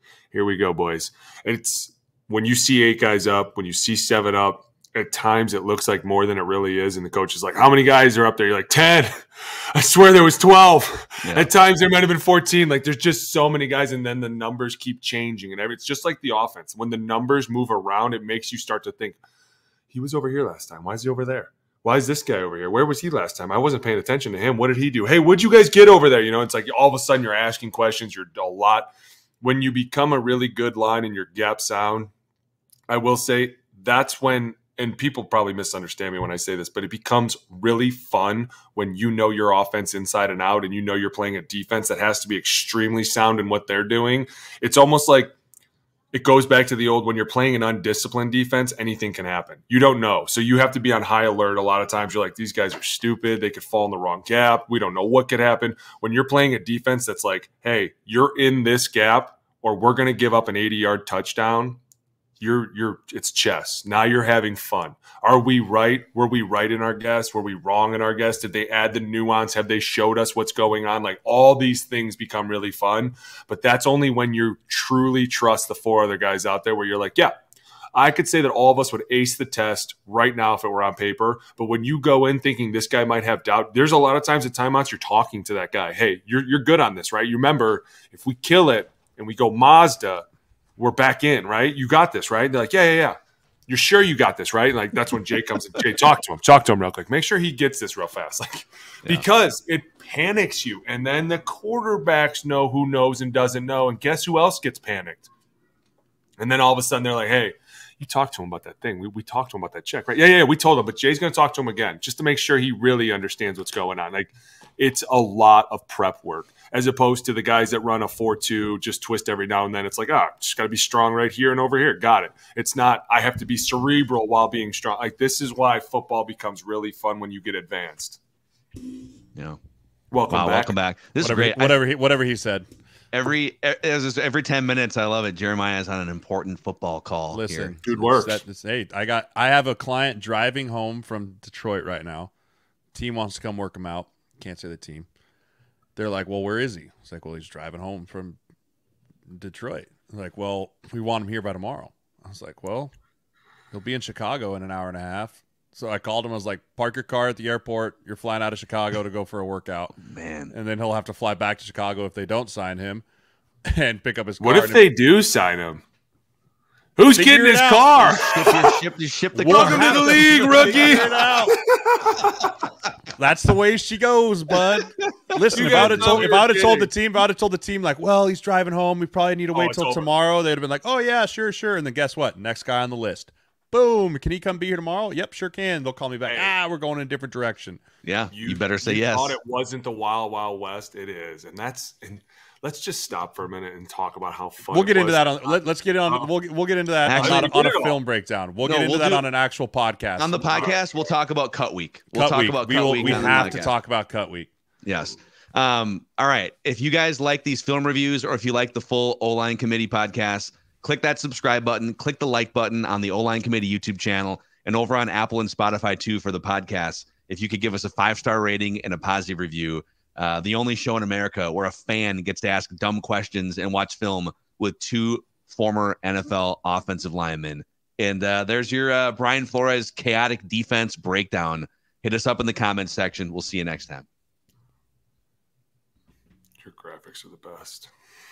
Here we go, boys. It's when you see eight guys up, when you see seven up, at times it looks like more than it really is. And the coach is like, How many guys are up there? You're like, 10. I swear there was 12. Yeah. At times there might have been 14. Like there's just so many guys. And then the numbers keep changing. And it's just like the offense. When the numbers move around, it makes you start to think, He was over here last time. Why is he over there? Why is this guy over here? Where was he last time? I wasn't paying attention to him. What did he do? Hey, what'd you guys get over there? You know, it's like all of a sudden you're asking questions. You're a lot. When you become a really good line and your gap sound, I will say that's when and people probably misunderstand me when I say this, but it becomes really fun when you know your offense inside and out and you know you're playing a defense that has to be extremely sound in what they're doing. It's almost like it goes back to the old when you're playing an undisciplined defense, anything can happen. You don't know. So you have to be on high alert. A lot of times you're like, these guys are stupid. They could fall in the wrong gap. We don't know what could happen. When you're playing a defense that's like, hey, you're in this gap or we're going to give up an 80 yard touchdown you're you're it's chess. Now you're having fun. Are we right? Were we right in our guess? Were we wrong in our guess? Did they add the nuance? Have they showed us what's going on? Like all these things become really fun. But that's only when you truly trust the four other guys out there where you're like, yeah, I could say that all of us would ace the test right now if it were on paper. But when you go in thinking this guy might have doubt, there's a lot of times at timeouts you're talking to that guy. Hey, you're you're good on this, right? You remember if we kill it and we go Mazda, we're back in, right? You got this, right? They're like, yeah, yeah, yeah. You're sure you got this, right? And like that's when Jay comes in. Jay, talk to him. Talk to him real quick. Make sure he gets this real fast. Like yeah. because it panics you. And then the quarterbacks know who knows and doesn't know. And guess who else gets panicked? And then all of a sudden they're like, hey, you talked to him about that thing. We, we talked to him about that check, right? Yeah, yeah, we told him, but Jay's going to talk to him again just to make sure he really understands what's going on. Like, it's a lot of prep work as opposed to the guys that run a 4-2 just twist every now and then it's like ah oh, just got to be strong right here and over here got it it's not i have to be cerebral while being strong like this is why football becomes really fun when you get advanced yeah welcome wow, back welcome back this whatever, is great whatever he whatever he said Every every ten minutes, I love it. Jeremiah's on an important football call. Listen, here. good work. This, hey, I got I have a client driving home from Detroit right now. Team wants to come work him out. Can't say the team they're like, well, where is he? It's like, well, he's driving home from Detroit. like, well, we want him here by tomorrow. I was like, well, he'll be in Chicago in an hour and a half. So I called him. I was like, park your car at the airport. You're flying out of Chicago to go for a workout. Man. And then he'll have to fly back to Chicago if they don't sign him and pick up his car. What if they do sign him? Who's Figure getting his out. car? Ship, ship, ship the Welcome car. to the league, rookie. That's the way she goes, bud. Listen, if I would have told, if I would have told the team, if I would have told the team, like, well, he's driving home, we probably need to oh, wait oh, till tomorrow. They'd have been like, oh yeah, sure, sure. And then guess what? Next guy on the list. Boom. Can he come be here tomorrow? Yep, sure can. They'll call me back. Hey. Ah, we're going in a different direction. Yeah, you, you better say you yes. Thought it wasn't the Wild Wild West. It is, and that's and let's just stop for a minute and talk about how fun. We'll get into that on. Let, us get on. Uh, we'll we'll get into that Actually, on, on, a film breakdown. We'll no, get into we'll that on an actual podcast. On the podcast, we'll talk about cut week. We'll cut talk week. about we cut will, week. We have to talk about cut week. Yes. Um, all right. If you guys like these film reviews, or if you like the full O line committee podcast, click that subscribe button. Click the like button on the O line committee YouTube channel, and over on Apple and Spotify too for the podcast. If you could give us a five star rating and a positive review uh, the only show in America where a fan gets to ask dumb questions and watch film with two former NFL offensive linemen. And uh, there's your uh, Brian Flores chaotic defense breakdown. Hit us up in the comments section. We'll see you next time. Your graphics are the best.